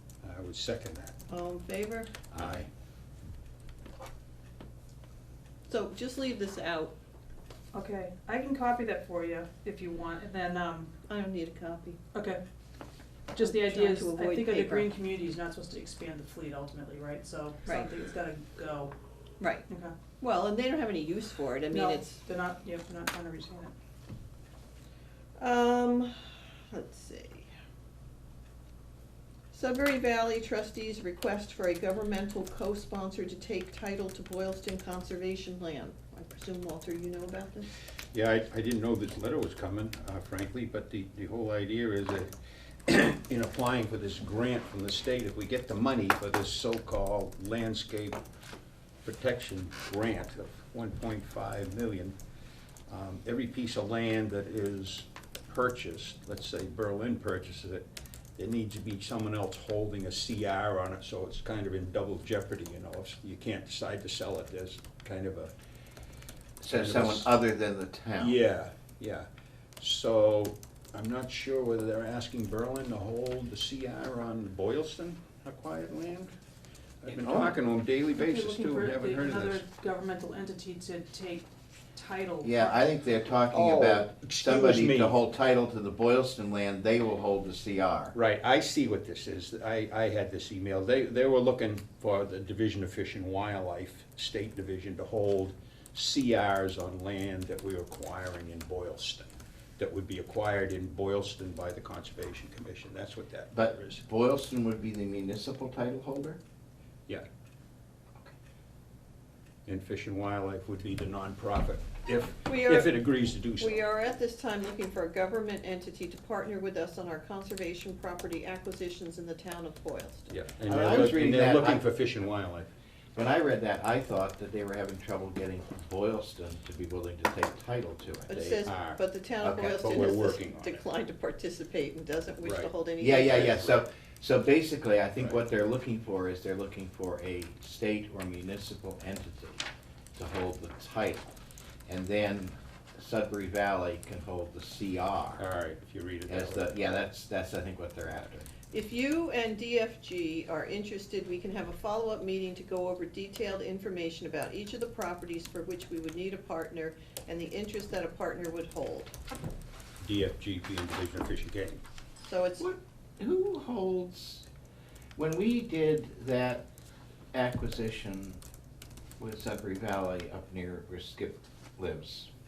I would second that. All in favor? Uh, Aye. So just leave this out. Okay, I can copy that for you if you want, and then, um, I don't need a copy. okay. Just the idea Trying is, to I avoid think under paper. green community is not supposed to expand the fleet ultimately, right? So Right. something's gotta go, Right. okay? Well, and they don't have any use for it. I mean, No, it's, They're not, yeah, they're not trying to retain it. um, let's see. Sudbury Valley trustees request for a governmental co-sponsor to take title to Boylston Conservation Land. I presume, Walter, you know about this? Yeah, I, I didn't know this letter was coming, uh, frankly, but the, the whole idea is that in applying for this grant from the state, if we get the money for this so-called landscape protection grant of one point five million, um, every piece of land that is purchased, let's say Berlin purchases it, there needs to be someone else holding a CR on it, so it's kind of in double jeopardy, you know, if you can't decide to sell it, there's kind of a so Yes. someone other than the town. yeah, yeah. So I'm not sure whether they're asking Berlin to hold the CR on Boylston acquired land. I've been Oh. talking to them daily basis Looking too, for and haven't the- heard of this. Another governmental entity to take title. Yeah, I think they're talking Oh, about excuse somebody me. to hold title to the Boylston land, they will hold the CR. Right, I see what this is. I, I had this email. They, they were looking for the Division of Fish and Wildlife, State Division, to hold CRs on land that we are acquiring in Boylston, that would be acquired in Boylston by the Conservation Commission. That's what that But is. Boylston would be the municipal title holder? Yeah. And Fish and Wildlife would be the nonprofit, if, We are- if it agrees to do so. We are at this time looking for a government entity to partner with us on our conservation property acquisitions in the town of Boylston. Yeah, I- and I they're, was look- reading and they're that, I- looking for Fish and Wildlife. When I read that, I thought that they were having trouble getting Boylston to be willing to take title to It it. says, are. but the town of Okay, but Boylston we're has working on dis- it. declined to participate and doesn't wish to Right. hold any. Yeah, yeah, yeah, so, so basically, I think Right. what they're looking for is they're looking for a state or municipal entity to hold the title. And then Sudbury Valley can hold the CR. All right, if you read it As that the, way. yeah, that's, that's, I think, what they're after. If you and DFG are interested, we can have a follow-up meeting to go over detailed information about each of the properties for which we would need a partner and the interest that a partner would hold. DFG being Division of Fish and Game. So it's, What, who holds, when we did that acquisition with Sudbury Valley up near where Skip lives,